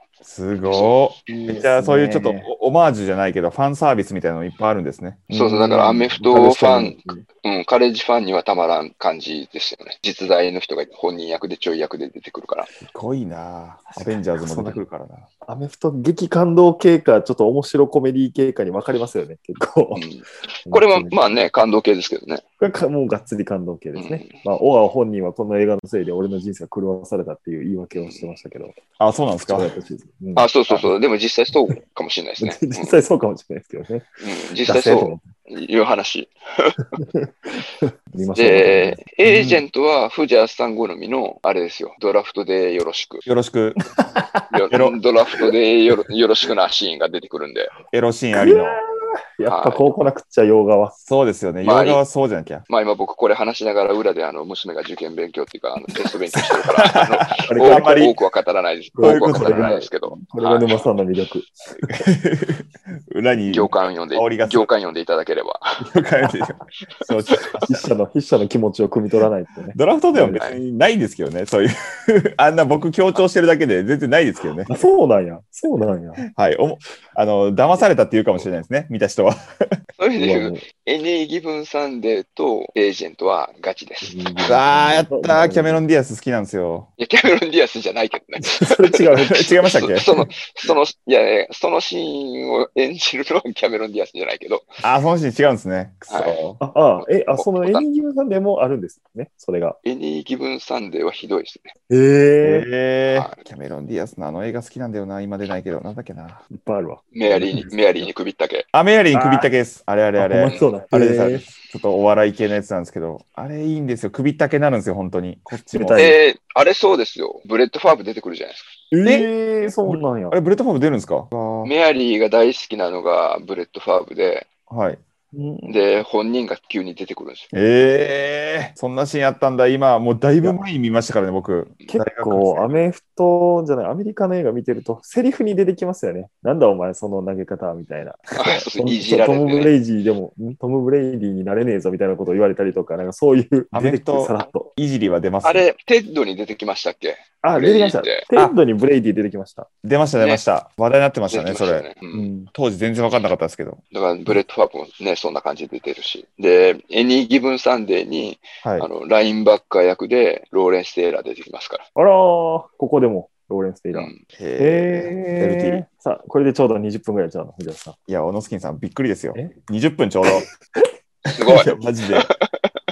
すごいいい。ですねじゃあ、そういうちょっとおオマージュじゃないけど、ファンサービスみたいなのいっぱいあるんですね。そうそう、だからアメフトファン、。うん、カレッジファンにはたまらん感じですよね。実在の人が本人役でちょい役で出てくるから。すごいなアベンジャーズも出てくるからな。アメフト激感動系か、ちょっと面白コメディ系かに分かれますよね、結構う。んこれもまあ、あね、感動系ですけどね。これかもうがっつり感動系ですね。まあ、オア本人はこの映画のせいで俺の人生が狂わされたっていう言い訳をしてましたけど、あ、そうなんですか。そううやったしうんあ、そうそうそう。でも実際そうかもしれないですね。 実際そうかもしれないですけどね。うん、実際そういう話。見ましょうで、エージェントはフジャースさん好みの、あれですよ、ドラフトでよろしく。よろしく、よドラフトでよろ よろしくなシーンが出てくるんで。エロシーンありの。やっぱこう来なくっちゃ、洋画は。そうですよね。洋まあ画はそうじゃなき ゃ。まあ今僕これ話しながら裏であの娘が受験勉強っていうか、あのテスト勉強してるから、あのあんまり多く多くは語らないです。こうい多くうこは語とでらないですけど、これが沼さんの魅力。裏に行間読んで煽りが、する行間読んでいただければ。了解ですよ承知筆者の、筆者の気持ちを汲み取らないとね。ドラフトでは別にないんですけどね、そういう。 あんな僕強調してるだけで全然ないですけどね。あそうなんや。そうなんや。はい。おもあの、騙されたって言うかもしれないですね、見た人は。そういう意味で言うう、わエネギブンサンデーとエージェントはガチです。いわあ、やったー、キャメロン。ン・ディアス好きなんですよ。や、キャメロン・ディアスじゃないけどね。そ れ違う。 違いましたっけそその、その、いやいや、そのシーンを演じるのはキャメロン・ディアスじゃないけど、あー、そのシーン違うんですね。くそー。はああ、え、あ、そのエニギムさんでもあるんですね、それが。エニー・ギブン・サンデーはひどいですね。えええはー、キャメロン・ディアスのあの映画好きなんだよな、今出ないけど、なんだっけな。いっぱいあるわ。メアリーに、メアリーに首ったけ。アメアリン首ったけです。あれあれあほんれま。そうだ。あれですあえれーですちょっとお笑い系のやつなんですけど、あれいいんですよ。首ったけになるんですよ、本当に。こっちも。冷たいええー、あれそうですよ。ブレッド・ファーブ出てくるじゃないですか。えー、そうなんやあ。れ、ブレッドファーブ出るんですかはメアリーが大好きなのがブレッド・ファーブで、い。うんで、本人が急に出てくるんですよ。ええそんなシーンあったんだ。今、もうだいぶ前に見ましたからね、僕。結構、アメフトじゃない、アメリカの映画見てると、セリフに出てきますよね。なんだお前、その投げ方みたいな。 あ そうそうトムいじられトてム・ブね。レイジーでも、んトム・ブレイディになれねえぞみたいなことを言われたりとか、なんかそういう、ア出メフてきてトさらっと。いじりは出ます。あれ、テッドに出てきましたっけあ、ブレ出イディってきました。てテッドにブレイディ出てきました。出ました、出ました。話題になってま出したてね、きそよれ。ううんん。当時全然分かんなかったですけど。だから、ブレッド・ファーブもね、そんな感じで出てるし。で、エニー・ギブン・サンデーに、はいあ。の、ラインバッカー役で、ローレンス・テイラー出てきますかあらー、ここでも、ローレンス・テイラら。ー。うんえー、さあ、これでちょうど20分ぐらいちゃうの、藤田さん。いや、オノスキンさん、びっくりですよえ。 20分ちょうど。す ごい。マジで。